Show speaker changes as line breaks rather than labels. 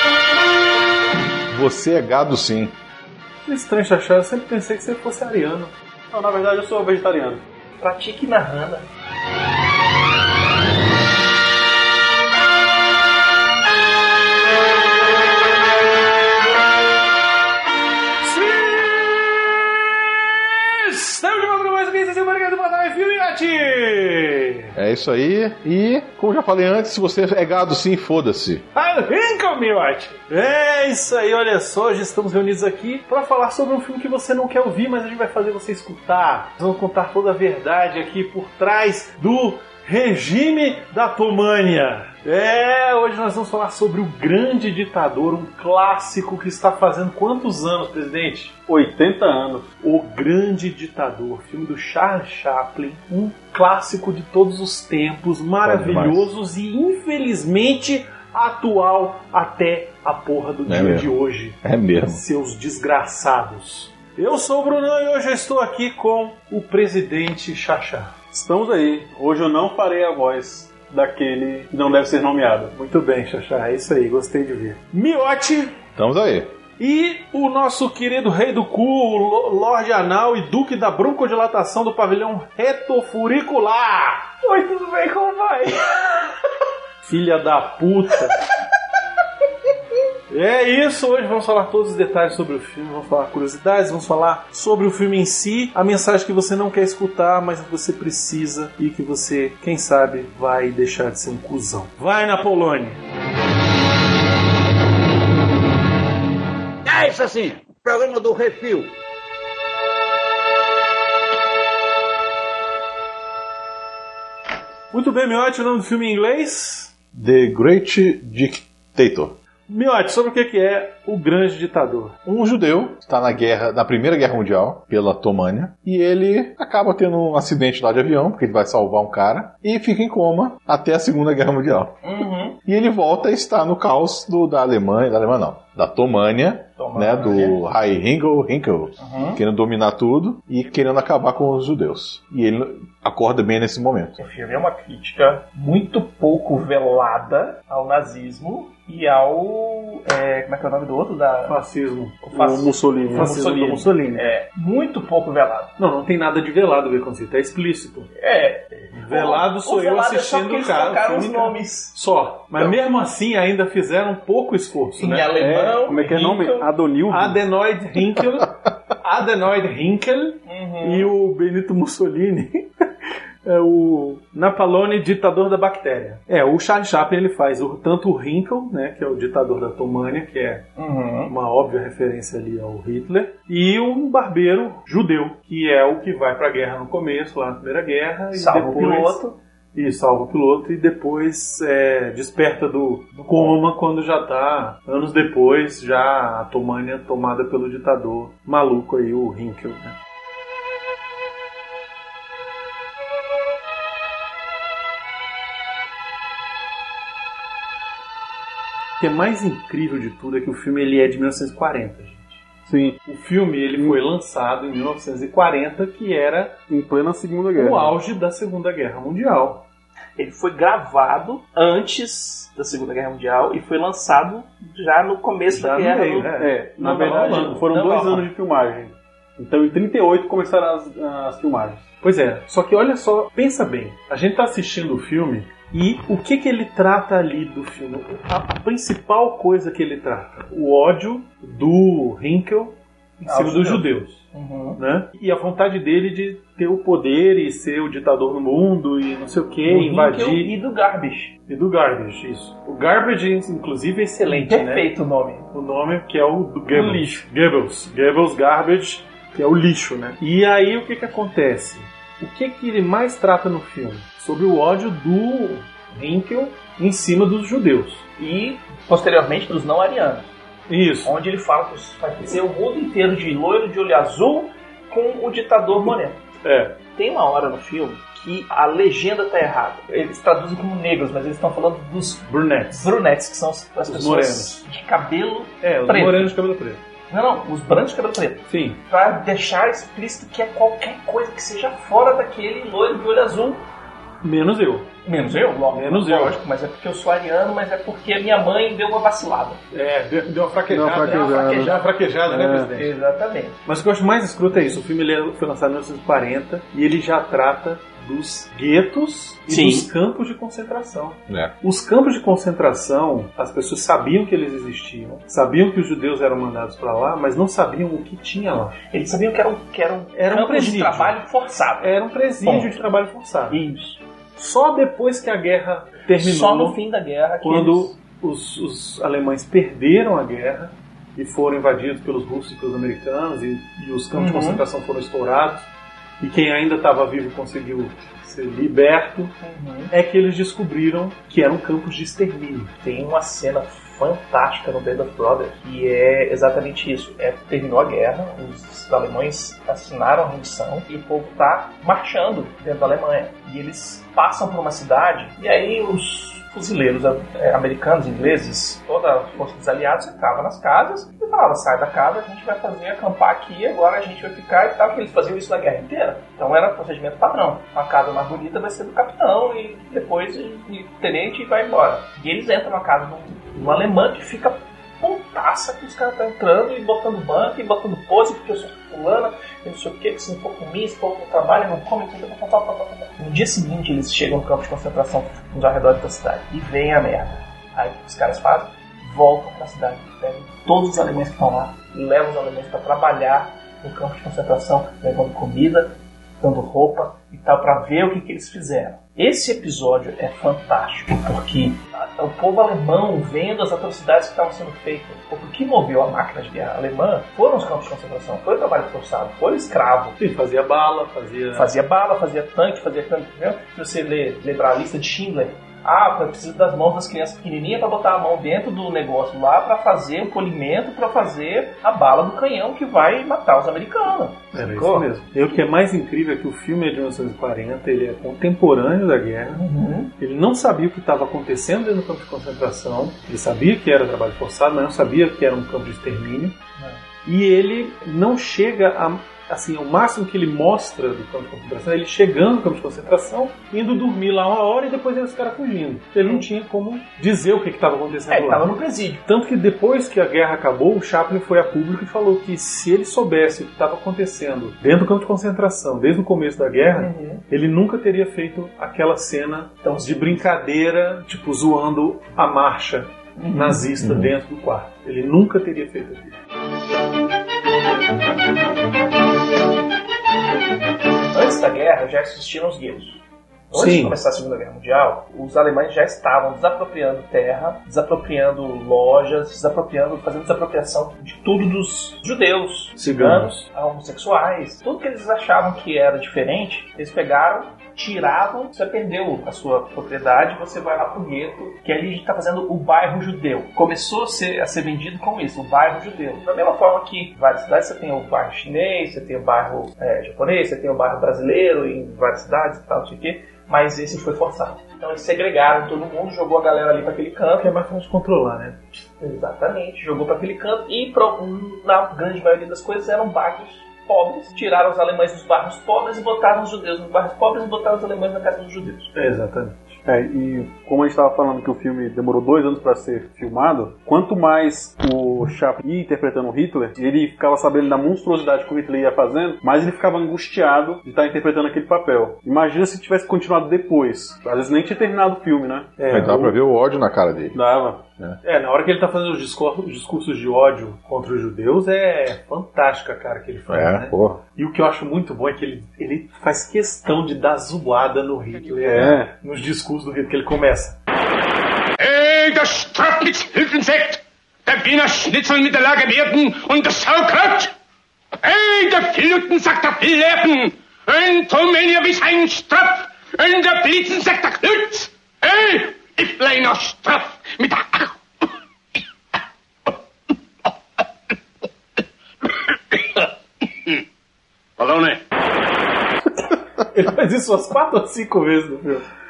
Você é gado sim.
É Estranho, Xaxá, eu sempre pensei que você fosse ariano. Não, na verdade eu sou vegetariano.
Pratique narrando.
Estamos de volta com mais um vídeo, obrigado por dar filme
É isso aí. E, como já falei antes, se você é gado sim, foda-se.
Arranca, Miwati! É isso aí, olha só, hoje estamos reunidos aqui para falar sobre um filme que você não quer ouvir, mas a gente vai fazer você escutar. Nós vamos contar toda a verdade aqui por trás do regime da Tomânia. É, hoje nós vamos falar sobre o grande ditador, um clássico que está fazendo quantos anos, presidente?
80 anos.
O Grande Ditador, filme do Charles Chaplin, um clássico de todos os tempos, maravilhosos e infelizmente atual até a porra do
É
dia
mesmo.
de hoje.
É mesmo.
Seus desgraçados. Eu sou o Brunão e hoje eu estou aqui com o presidente Chachá.
Estamos aí. Hoje eu não farei a voz daquele que não deve ser nomeado.
Muito bem, Chachá, é isso aí, gostei de ver. Miote
Estamos aí.
E o nosso querido rei do cu, o Lo- Lorde Anal e Duque da Broncodilatação do Pavilhão Retofuricular. Oi, tudo bem? Como vai? Filha da puta. É isso, hoje vamos falar todos os detalhes sobre o filme, vamos falar curiosidades, vamos falar sobre o filme em si, a mensagem que você não quer escutar, mas que você precisa e que você, quem sabe, vai deixar de ser um cuzão. Vai na Polônia!
É isso assim, programa do refil.
Muito bem, Miotti, o nome do filme é em inglês?
The Great Dictator.
Miotti, sobre o que que é o grande ditador?
Um judeu que está na guerra, na Primeira Guerra Mundial, pela Tomânia, e ele acaba tendo um acidente lá de avião, porque ele vai salvar um cara, e fica em coma até a Segunda Guerra Mundial. E ele volta e está no caos do, da Alemanha, da Alemanha não, da Tomânia, né, do High Hinkel, Hinkel, querendo dominar tudo e querendo acabar com os judeus. E ele acorda bem nesse momento.
O filme é uma crítica muito pouco velada ao nazismo e ao. é, como é que é o nome do outro? Da,
Fascismo.
o fascismo.
Mussolini. Fascismo do
Mussolini.
Mussolini.
É, muito pouco velado.
Não, não tem nada de velado, Beconzito, é explícito.
É.
Velado sou
o
eu
velado é só
assistindo
porque
o
eles
cara.
trocaram
o
os
filme, cara.
nomes.
Só. Mas
Então-
mesmo assim ainda fizeram pouco esforço,
Em
né?
alemão.
Como é que é o nome?
Hinkel.
Adonil?
Adenoid Hinkel, Adenoid Hinkel
Uhum.
e o Benito Mussolini é o Napalone, ditador da bactéria. É, o Charles Chaplin ele faz o, tanto o Hinkel, né, que é o ditador da Tomânia, que é
Uhum.
uma óbvia referência ali ao Hitler, e um barbeiro judeu, que é o que vai pra guerra no começo, lá na Primeira Guerra, e
Salva o
depois...
piloto.
E salva o piloto e depois é, desperta do, do coma quando já tá, anos depois, já a Tomânia tomada pelo ditador maluco aí, o Hinkel. né? O que é mais incrível de tudo é que o filme ele é de 1940, gente.
Sim, Hum.
O filme ele foi lançado em 1940, que era
em plena Segunda Guerra.
o auge da Segunda Guerra Mundial.
Ele foi gravado antes da Segunda Guerra Mundial e foi lançado já no começo
Já
da
no
guerra.
meio,
no-
né?
É, na
Não,
verdade,
não, não.
foram
Não,
dois
não.
anos de filmagem. Então, em 38 começaram as, as filmagens.
Pois é, só que olha só, pensa bem, a gente tá assistindo o filme e o que que ele trata ali do filme? A, a principal coisa que ele trata, o ódio do Hinkel em
Aos
cima dos
judeus.
judeus,
Uhum.
né? E a vontade dele de ter o poder e ser o ditador no mundo e não sei o que,
Do Hinkel
invadir.
e do Garbage.
E do Garbage, isso. O Garbage, inclusive, é excelente, né?
Perfeito o nome.
o nome que é o do Goebbels.
O lixo.
Goebbels. Goebbels Garbage, que é o lixo, né? E aí o que que acontece? O que que ele mais trata no filme? Sobre o ódio do Hinkel em cima dos judeus.
E posteriormente dos não arianos.
Isso.
onde ele fala que os- vai ser o mundo inteiro de loiro de olho azul com o ditador moreno.
É.
tem uma hora no filme que a legenda tá errada. Eles traduzem como negros, mas eles estão falando dos
Brunettes.
brunettes, que são as as pessoas
morenos.
de cabelo.
É, os
Preto.
morenos de cabelo preto.
Não, não, os brancos de cabelo preto.
Sim.
Pra deixar explícito que é qualquer coisa que seja fora daquele loiro de olho azul.
Menos eu.
Menos eu, lógico.
Menos eu.
Lógico, mas é porque eu sou ariano, mas é porque a minha mãe deu uma vacilada.
É, deu deu uma fraquejada.
Deu uma fraquejada.
Deu uma fraquejada, né,
É.
presidente?
Exatamente.
Mas o que eu acho mais escroto é isso. O filme ele é- foi lançado em 1940 e ele já trata dos guetos e
Sim.
dos campos de concentração.
É.
Os campos de concentração, as pessoas sabiam que eles existiam, sabiam que os judeus eram mandados pra lá, mas não sabiam o que tinha lá.
Eles sabiam que era um, que era um,
Era um
campo de
presídio.
trabalho forçado.
Era um presídio
Ponto.
de trabalho forçado.
Isso.
Só depois que a guerra terminou,
Só no fim da guerra que
quando
eles-
os, os alemães perderam a guerra e foram invadidos pelos russos e pelos americanos e, e os campos de
Uhum.
concentração foram estourados e quem ainda estava vivo conseguiu ser liberto
Uhum.
é que eles descobriram que eram campos de extermínio.
tem uma cena fantástica no Band of Brothers que é exatamente isso. É, terminou a guerra, os alemães assinaram a rendição e o povo tá marchando dentro da Alemanha. E eles passam por uma cidade e aí os fuzileiros é, americanos, ingleses, toda a força dos aliados entrava nas casas e falava, sai da casa, a gente vai fazer acampar aqui, agora a gente vai ficar e tal, porque eles faziam isso na guerra inteira. Então era procedimento padrão. A casa mais bonita vai ser do capitão e depois o tenente e vai embora. E eles entram na casa de um, de um alemão que fica pontaça que os caras estão entrando e botando banco e botando pose porque eu sou fulana e não sei o que, que se não for comigo, se for pro trabalho, não come, que pá, pá, pá, pá, pá. No dia seguinte eles chegam no campo de concentração nos arredores da cidade e vem a merda. Aí o que os caras fazem? Voltam pra cidade, pegam todos os alemães que estão lá, levam os alemães para trabalhar no campo de concentração, levando comida, dando roupa e tal, pra ver o que, que eles fizeram. Esse episódio é fantástico, porque a- o povo alemão vendo as atrocidades que estavam sendo feitas, porque o que moveu a máquina de guerra alemã foram os campos de concentração, foi o trabalho forçado, foi o escravo,
Sim, fazia bala, fazia.
Fazia bala, fazia tanque, fazia tanque. Entendeu? Se você ler, lembrar a lista de Schindler, ah, eu preciso das mãos das crianças pequenininhas para botar a mão dentro do negócio lá para fazer o polimento, para fazer a bala do canhão que vai matar os americanos.
Era isso
Sacou?
mesmo. E o que é mais incrível é que o filme é de 1940, ele é contemporâneo da guerra.
Uhum.
Ele não sabia o que estava acontecendo dentro do campo de concentração. Ele sabia que era trabalho forçado, mas não sabia que era um campo de extermínio.
É.
E ele não chega a. Assim, o máximo que ele mostra do campo de concentração é ele chegando no campo de concentração, indo dormir lá uma hora e depois eles ficaram fugindo. Ele não tinha como dizer o que estava acontecendo
É, ele
lá.
tava no presídio.
Tanto que depois que a guerra acabou, o Chaplin foi a público e falou que se ele soubesse o que estava acontecendo dentro do campo de concentração, desde o começo da guerra, ele nunca teria feito aquela cena
Então,
de brincadeira, tipo, zoando a marcha nazista dentro do quarto. Ele nunca teria feito aquilo.
Antes da guerra já existiam os guetos. Antes
Sim.
de começar a Segunda Guerra Mundial, os alemães já estavam desapropriando terra, desapropriando lojas, desapropriando, fazendo desapropriação de tudo dos judeus,
Ciganos.
ciganos, homossexuais, tudo que eles achavam que era diferente, eles pegaram, tiravam, você perdeu a sua propriedade, você vai lá pro gueto, que ali a gente tá fazendo o bairro judeu. Começou a ser, a ser vendido como isso, o bairro judeu. Da mesma forma que em várias cidades você tem o bairro chinês, você tem o bairro é, japonês, você tem o bairro brasileiro em várias cidades e tal, não sei o quê, mas esse foi forçado. Então eles segregaram todo mundo, jogou a galera ali para aquele canto,
Porque é mais fácil de controlar, né?
Exatamente, jogou para aquele canto e pra- na grande maioria das coisas eram bairros pobres. Tiraram os alemães dos bairros pobres e botaram os judeus nos bairros pobres e botaram os alemães na casa dos judeus.
exatamente.
É, e como a gente estava falando que o filme demorou dois anos para ser filmado, quanto mais o Chaplin ia interpretando o Hitler, ele ficava sabendo da monstruosidade que o Hitler ia fazendo, mas ele ficava angustiado de estar interpretando aquele papel. Imagina se tivesse continuado depois. Às vezes nem tinha terminado o filme, né?
É,
Aí dá
o-
pra ver o ódio na cara dele.
Dava.
é, na hora que ele tá fazendo os discor- os discursos, de ódio contra os judeus, é fantástica a cara que ele faz,
É,
né?
porra.
E o que eu acho muito bom é que ele, ele faz questão de dar zoada no Hitler, né? nos discursos do Hitler, que ele começa.
Hey, Äh, das Straplitz-Hilfensekt, der Wiener Schnitzel mit der Lagerwerten und das Saukraut. Hey, der Filuten sagt der Filleppen, ein Tomelier bis ein Strapf, ein der Blitzen sagt der Knütz. Hey, ich bleiner Strapf mit der Ach. Ballone.
Ele faz isso umas quatro ou cinco vezes no filme.